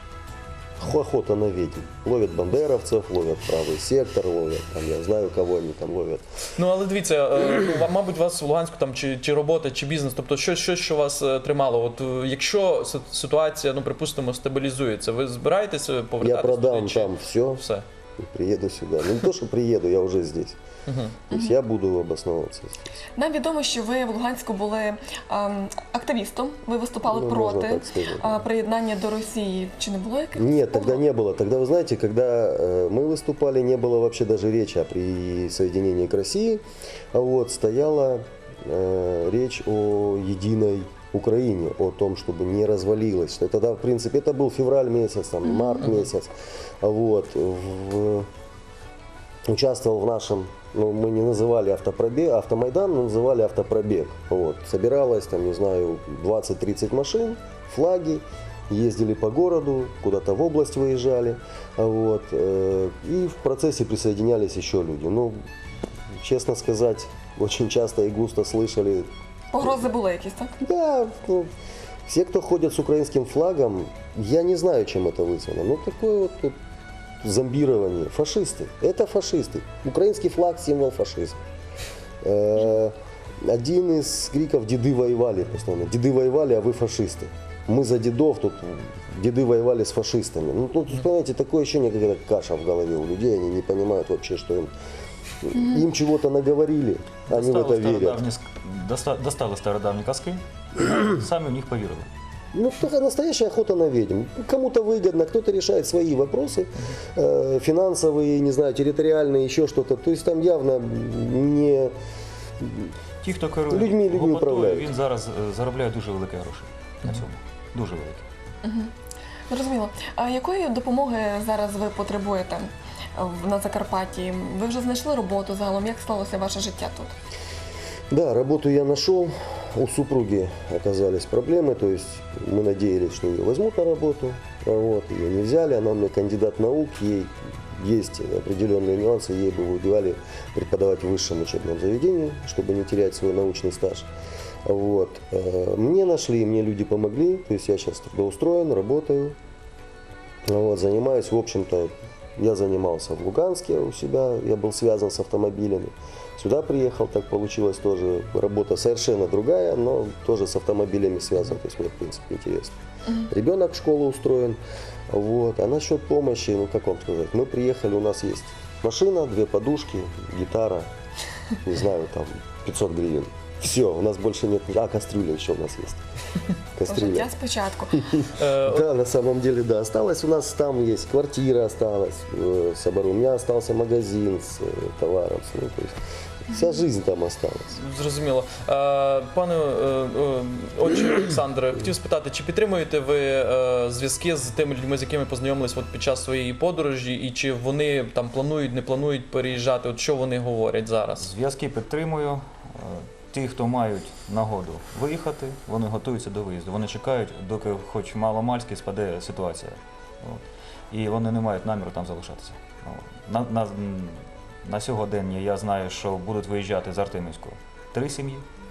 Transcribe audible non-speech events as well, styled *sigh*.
охота на ведьм. Ловят бандеровцев, ловят правый сектор, ловят, там, я знаю, кого они там ловят. Ну але дивіться, е, ну, мабуть, вас в Луганську там чи, чи робота, чи бізнес, тобто щось, що, що вас е, тримало. От е, якщо ситуація, ну припустимо, стабілізується, ви збираєтеся Я повертатися продам туди, чи там все, все? Приїду сюди. сюда. Ну не то, що приїду, я вже здесь. Угу. Тобто я буду обосновуватися. Нам відомо, що ви в Луганську були ем, активістом. Ви виступали Ну, проти е, приєднання до Росії. Чи не було якихось? Нет, тогда не було, Тогда, ви знаєте, когда е, э, мы выступали, не було вообще даже речі о присоединении к Росії, А вот стояла е, э, речь о єдиній Україні, о том, щоб не развалилось. Что ну, в принципе, это был февраль месяц, там, март месяц. А Вот. в- участвовал в нашем ну, мы не называли автопробег, автомайдан, мы называли автопробег. Вот. Собиралось, там, не знаю, 20-30 машин, флаги, ездили по городу, куда-то в область выезжали. Вот. Э, и в процессе присоединялись еще люди. Ну, честно сказать, *laughs* очень часто и густо слышали. Угрозы были, якісь, так? Да, ну, все, кто ходит с украинским флагом, я не знаю, чем это вызвано. Ну, такое вот Зомбирование, Фашисты. Это фашисты. Украинский флаг – символ фашизма. Э, один из криков «Деды воевали» постоянно. «Деды воевали, а вы фашисты». Мы за дедов, тут деды воевали с фашистами. Ну, тут, понимаете, такое ощущение, как это каша в голове у людей. Они не понимают вообще, что им им чего-то наговорили, они в это верят. Достало достали стародавні сами самі в них повірили. Ну, такая настоящая охота на ведьм. Кому-то выгодно, кто-то решает свои вопросы, э, финансовые, не знаю, территориальные, еще что-то. То есть там явно не... Ті, хто керує Людьми- людьми Лопатою, він зараз е, заробляє дуже великі гроші на цьому. Дуже велике. Мгм. Зрозуміло. А якої допомоги зараз ви потребуєте на Закарпатті? Ви вже знайшли роботу загалом? Як сталося ваше життя тут? Да, роботу я знайшов. У супруги оказались проблемы, то есть мы надеялись, что ее возьмут на работу, а вот, ее не взяли, она меня кандидат наук, ей есть определенные нюансы, ей бы выбивали преподавать в высшем учебном заведении, чтобы не терять свой научный стаж. Вот. Э, Мне нашли, мне люди помогли, то есть я сейчас трудоустроен, работаю, вот, занимаюсь, в общем-то, я занимался в Луганске у себя, я был связан с автомобилями. Сюда приехал, так получилось тоже. Работа совершенно другая, но тоже с автомобилями связан. То есть мне, в принципе, интересно. Ребенок в школу устроен. Вот. А насчет помощи, ну как вам сказать, мы приехали, у нас есть машина, две подушки, гитара, не знаю, там 500 гривен. Все, у нас больше нет, а кастрюля еще у нас есть. *laughs* Кастрюля. Життя спочатку. Е, Да, на самом деле, да. Осталось у нас там есть квартира осталась, э, с оборудованием. У меня остался магазин с э, товаром. с- Ну, то есть вся жизнь там осталась. Зрозуміло. Е, Пане е, е, отче Олександре, хотів спитати, чи підтримуєте ви е, зв'язки з тими людьми, з якими познайомились от під час своєї подорожі, і чи вони там планують, не планують переїжджати? От що вони говорять зараз? Зв'язки підтримую. Ті, хто мають нагоду виїхати, вони готуються до виїзду. Вони чекають, доки хоч мало-мальськи спаде ситуація. От. І вони не мають наміру там залишатися. На, на, на сьогодення я знаю, що будуть виїжджати з Артемівську три сім'ї,